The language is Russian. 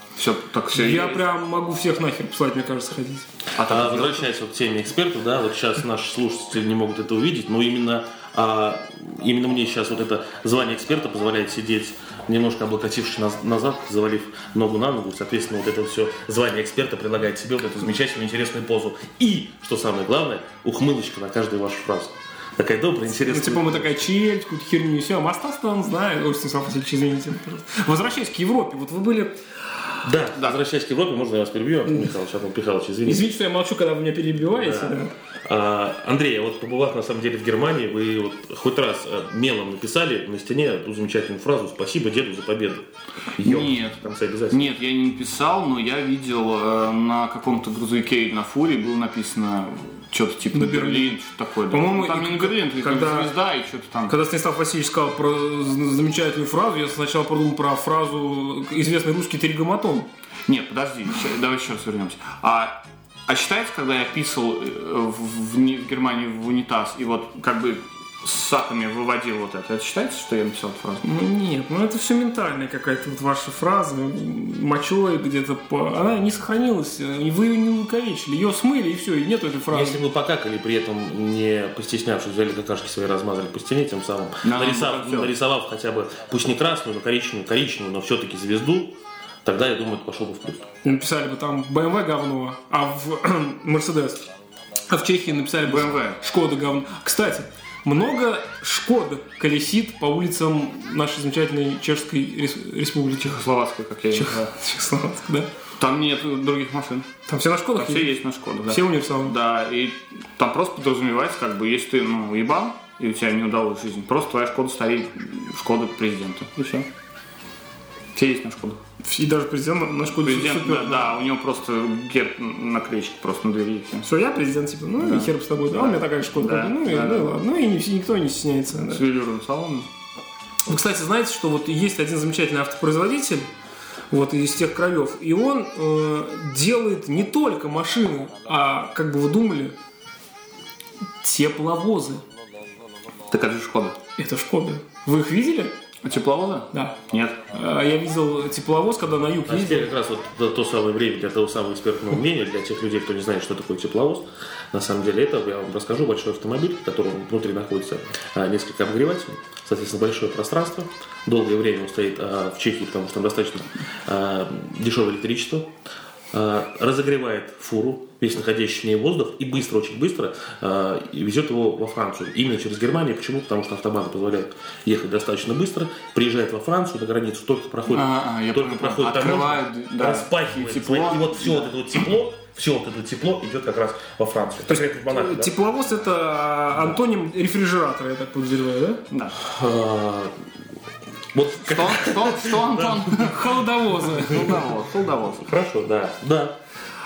все так все. Я прям могу всех нахер послать, мне кажется, ходить. А, возвращаясь вот к теме экспертов, да, вот сейчас наши слушатели не могут это увидеть, но именно, а, именно мне сейчас вот это звание эксперта позволяет сидеть немножко облокотившись наз- назад, завалив ногу на ногу, соответственно, вот это все звание эксперта предлагает себе вот эту замечательную, интересную позу. И, что самое главное, ухмылочка на каждую вашу фразу. Такая Ну, добрая, интересная. типа, мы такая челюсть, какую-то херню все. А Мастас-то он знает. Ой, Станислав Васильевич, извините. пожалуйста. Возвращаясь к Европе. Вот вы были... Да, возвращаясь к Европе, можно я вас перебью, Антон Михайлович, Антон Михайлович, извините. Извините, что я молчу, когда вы меня перебиваете. да. А, Андрей, а вот побывав на самом деле в Германии, вы вот хоть раз э, мелом написали на стене ту замечательную фразу «Спасибо деду за победу». Её Нет. В конце обязательно. Нет, я не писал, но я видел э, на каком-то грузовике или на фуре было написано что-то типа На на Берлин. Берлин, что-то такое. да. По-моему, Ну, там и не на Берлин, это когда- звезда и что-то там. Когда Станислав Васильевич сказал про з- замечательную фразу, я сначала подумал про фразу известный русский «Теригоматон». Нет, подожди, щ- давай еще раз вернемся. А, а считается, когда я писал э, в, в Ни- в Германии в унитаз и вот как бы с саками выводил вот это, это считается, что я написал эту фразу? Ну нет, ну это все ментальная какая-то вот ваша фраза, м, мочой где-то по... Она не сохранилась, э, и вы ее не увековечили, ее смыли и все, и нет этой фразы. Если бы вы покакали, при этом не постеснявшись, взяли какашки свои, размазали по стене, тем самым Да, нарисав- ну, всё. нарисовав хотя бы, пусть не красную, но коричневую, коричневую, но все-таки звезду, тогда, я думаю, это пошло бы в плюс. Написали бы там BMW говно, а в Мерседес. А в Чехии написали бы BMW. Шкода говно. Кстати, много Шкод колесит по улицам нашей замечательной чешской рес- республики. Словацкая, как я и Чех- называю. Чехословацкой, да? Там нет других машин. Там все на Там Шкодах все ездят? есть на Шкоду, да. Все универсалы. Да, и там просто подразумевается, как бы, если ты, ну, ебал, и у тебя не удалась жизнь, просто твоя Шкода стоит, Шкода президента, и все. Все есть на Шкоду. И даже президент на Шкоде Президент, Ну, супер. да, да, у него просто герб наклеечка просто на двери, и все. Все, я президент, типа, ну и хер с тобой, да, у меня такая шкода. Да, Ну, и, да, ну и да. ладно, ну и не- никто не стесняется. да. С велюрным салоном. Вы, кстати, знаете, что вот есть один замечательный автопроизводитель, вот из тех краев, и он э, делает не только машины, а, как бы вы думали, тепловозы. Так это же Шкода. Это Шкода. Вы их видели? А тепловоза? Да. Нет. Э, Я видел тепловоз, когда на юг А ездил. теперь как раз вот то, то самое время для того самого экспертного мнения, для тех людей, кто не знает, что такое тепловоз. На самом деле это, я вам расскажу, большой автомобиль, в котором внутри находится а, несколько обогревателей, соответственно, большое пространство. Долгое время он стоит а, в Чехии, потому что там достаточно а, дешевое электричество. А, разогревает фуру, весь находящий в ней воздух, и быстро, очень быстро а, и везет его во Францию. Именно через Германию. Почему? Потому что автобаны позволяют ехать достаточно быстро, приезжает во Францию, на границу только проходит А, а, я только понял, проходит понял. таможня, Открывают, да, Типа распахивает и тепло. тепло. И вот все вот это вот тепло, все вот это вот тепло идет как раз во Францию. То есть, Э, Тепловоз это а, антоним рефрижератора, я так подозреваю, Да. э, Вот как- Что, что, что, Антон? да? Холодовозы. Холдовоз, холдовоз. Хорошо, да. Да.